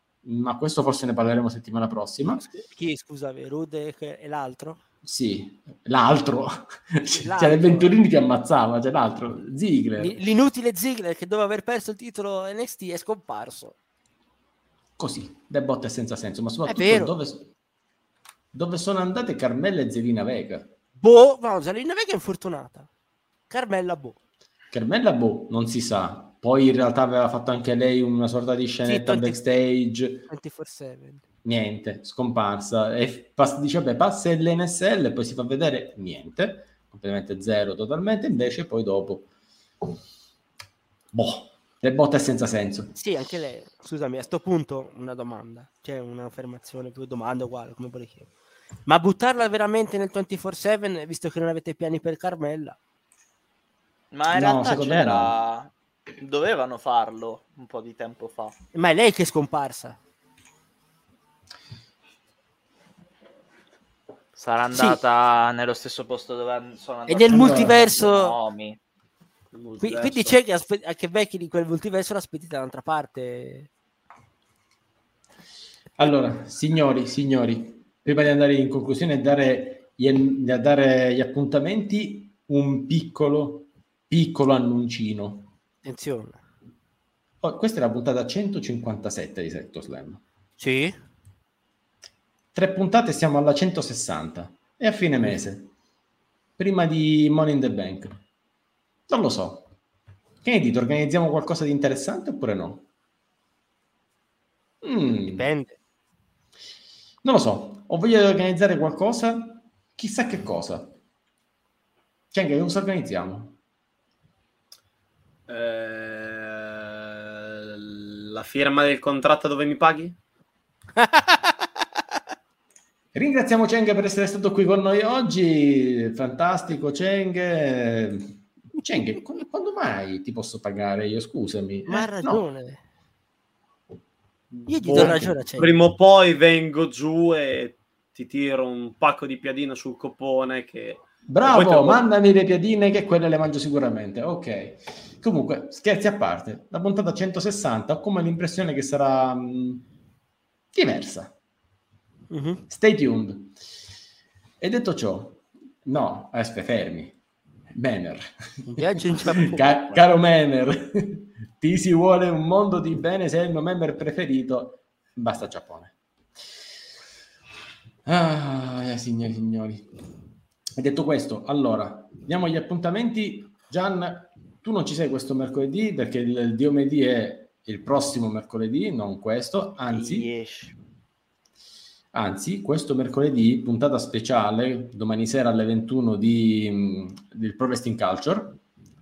Ma questo forse ne parleremo settimana prossima. Chi, scusami, Rood e l'altro? Sì, l'altro. l'altro. C'era Venturini che ammazzava, c'è l'altro, Ziggler. L'inutile Ziggler che doveva aver perso il titolo NXT è scomparso. Così, da botte senza senso, ma soprattutto dove, dove, sono andate Carmella e Zelina Vega? Boh, no, Zelina Vega è infortunata. Carmella boh. Carmella boh, non si sa. Poi in realtà aveva fatto anche lei una sorta di scenetta sì, 20, backstage. 24-7 niente, scomparsa. E pass- dice, vabbè, passa l'NSL e poi si fa vedere niente, completamente zero totalmente, invece poi dopo... Boh, le botte senza senso. Sì, anche lei. Scusami, a questo punto una domanda, c'è un'affermazione più domanda uguale, come vuole chiedere. Ma buttarla veramente nel 24-7, visto che non avete piani per Carmella? Ma in no, realtà c'era... No. Dovevano farlo un po' di tempo fa. Ma è lei che è scomparsa. Sarà andata sì. nello stesso posto dove sono andati. E nel multiverso... multiverso. Quindi c'è che, aspe- che Becky di quel multiverso l'aspetti dall'altra parte. Allora, signori, signori, prima di andare in conclusione e dare dare gli appuntamenti, un piccolo, piccolo annuncino. Attenzione. Oh, questa è la puntata 157 di Sector Slam. Sì tre puntate siamo alla 160 e a fine mese, prima di Money in the Bank. Non lo so. Che ne dite? Organizziamo qualcosa di interessante oppure no? Mm. Dipende. Non lo so. Ho voglia di organizzare qualcosa, chissà che cosa. Cioè, che cosa organizziamo? Eh, la firma del contratto dove mi paghi? Ringraziamo Cheng per essere stato qui con noi oggi. Fantastico, Cheng. Cheng, quando mai ti posso pagare io? Scusami. Ma ha eh, ragione. No. Io ti do ragione. Cheng. Prima o poi vengo giù e ti tiro un pacco di piadine sul copone che... Bravo, mandami le piadine che quelle le mangio sicuramente. Ok. Comunque, scherzi a parte, la puntata 160 ho come l'impressione che sarà mh, diversa Mm-hmm. Stay tuned. E detto ciò, no, aspetta, fermi. Banner. Ca- caro Manner, ti si vuole un mondo di bene, sei il mio member preferito. Basta Giappone. Ah, signori, signori. E detto questo, allora, diamo gli appuntamenti. Gian, tu non ci sei questo mercoledì perché il, il Diomedì è il prossimo mercoledì, non questo, anzi... Yes Anzi, questo mercoledì, puntata speciale, domani sera alle 21 di, del Pro Wrestling Culture,